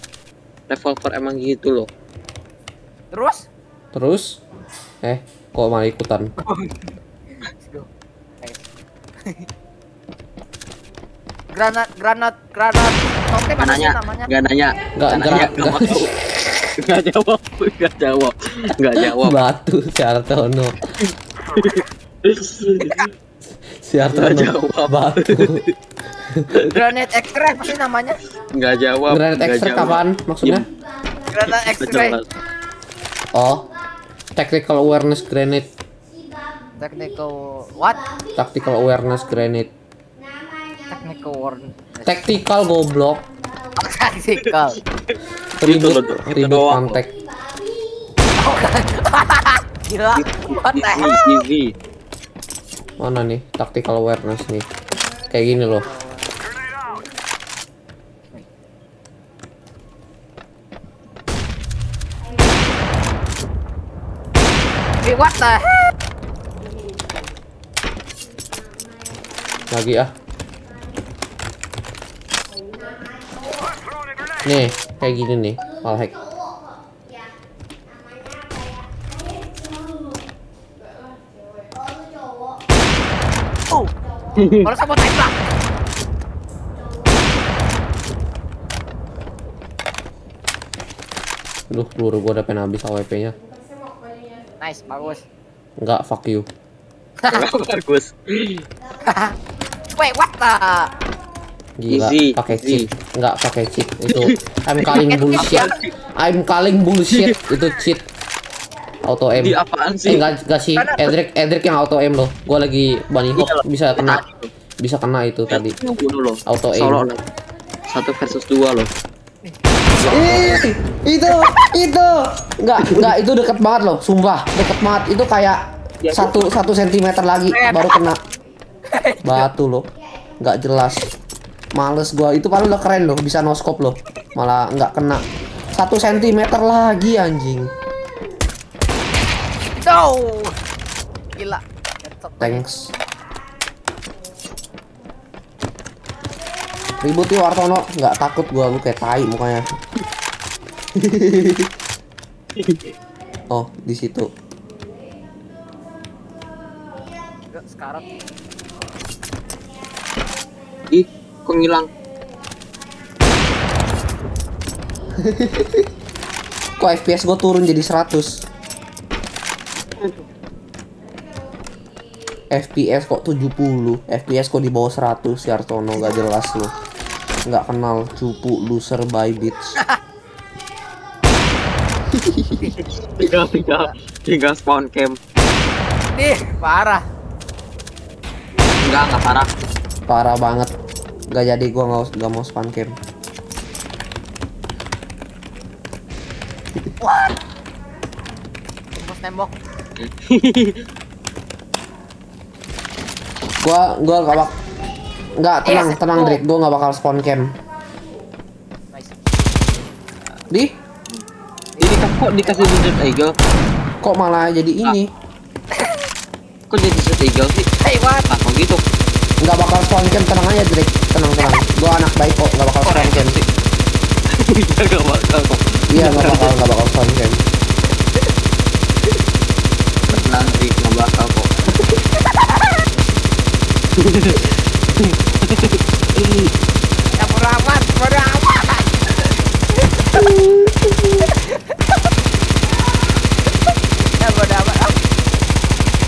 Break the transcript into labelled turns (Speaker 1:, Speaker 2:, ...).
Speaker 1: Revolver emang gitu loh.
Speaker 2: Terus?
Speaker 3: Terus eh kok malah ikutan?
Speaker 2: Granat, granat, granat.
Speaker 1: Gak
Speaker 2: apa sih
Speaker 1: nanya,
Speaker 2: namanya?
Speaker 1: gak nanya,
Speaker 3: Nggak,
Speaker 1: Gak nanya, gak. Gak jawab, gak jawab, gak jawab.
Speaker 3: Batu si Hartono. Si
Speaker 1: Nggak
Speaker 3: Hartono
Speaker 1: jawab.
Speaker 3: batu.
Speaker 2: Granat X-ray apa sih namanya?
Speaker 1: Gak jawab. Nggak
Speaker 3: extract
Speaker 1: jawab.
Speaker 3: apaan maksudnya?
Speaker 2: X-ray.
Speaker 1: jelas.
Speaker 3: Oh, tactical awareness grenade.
Speaker 2: Technical what?
Speaker 3: Tactical awareness grenade.
Speaker 2: Technical warn.
Speaker 3: Tactical goblok.
Speaker 2: Tactical.
Speaker 3: Ribut, ribut
Speaker 1: doang
Speaker 3: mantek.
Speaker 2: Gila. What the hell?
Speaker 3: Mana nih tactical awareness nih? Kayak gini loh.
Speaker 2: Wait, what the hell?
Speaker 3: Lagi ah. Nih, kayak gini nih.
Speaker 2: Oh. Sama tembak.
Speaker 3: Duh, peluru gua udah pengen habis AWP-nya.
Speaker 2: Nice, bagus.
Speaker 3: Enggak, fuck you.
Speaker 1: Bagus.
Speaker 2: Wait, what the?
Speaker 3: Gila, pakai cheat. Enggak pakai cheat. Itu I'm calling bullshit. I'm calling bullshit. Itu cheat. Auto aim.
Speaker 1: Di apaan
Speaker 3: Eh
Speaker 1: sih?
Speaker 3: enggak enggak sih. Edric Edric yang auto aim loh. Gua lagi bunny hop
Speaker 1: Iya
Speaker 3: bisa kena. Bisa kena itu tadi.
Speaker 1: Loh.
Speaker 3: Auto aim.
Speaker 1: Solo. Satu versus dua loh.
Speaker 3: Ih, itu itu enggak enggak itu deket banget loh, sumpah deket banget. Itu kayak
Speaker 1: Ya,
Speaker 3: satu satu sentimeter lagi baru kena batu loh, nggak jelas. Males gua itu paling udah keren loh, bisa no scope loh, malah nggak kena satu sentimeter lagi anjing.
Speaker 2: No. Gila.
Speaker 3: Thanks. Ribut yuk Wartono, nggak takut gua lu kayak tai mukanya. oh, di situ.
Speaker 2: Enggak, sekarang
Speaker 1: Ih, kok ngilang?
Speaker 3: Kok FPS gue turun jadi 100 FPS kok 70 FPS kok di bawah 100 Yartono gak jelas lu Nggak kenal cupu loser by bitch
Speaker 1: Tinggal, tinggal, tinggal spawn camp.
Speaker 2: nih parah.
Speaker 1: Enggak, enggak parah.
Speaker 3: Parah banget Gak jadi gua nggak nggak mau spawn camp
Speaker 2: Tembok tembok.
Speaker 3: Gua gua gak bak Nggak tenang
Speaker 2: Eh,
Speaker 3: tenang. Drake Gua gak bakal spawn camp
Speaker 2: Nice.
Speaker 3: Di
Speaker 1: Ini kok dikasih Desert Eagle?
Speaker 3: kok malah jadi ini
Speaker 1: Kok jadi Desert Eagle sih?
Speaker 2: Hey, what?
Speaker 1: Ah, kok gitu?
Speaker 3: Nggak bakal spawn camp tenang aja Drake tenang tenang Gua anak baik kok nggak bakal spawn camp
Speaker 1: Iya, gak bakal kok.
Speaker 3: Iya nggak bakal nggak bakal spawn camp
Speaker 1: Tenang sih, gak bakal kok.
Speaker 2: Ya bodo amat, bodo amat. ya bodo amat. Ah.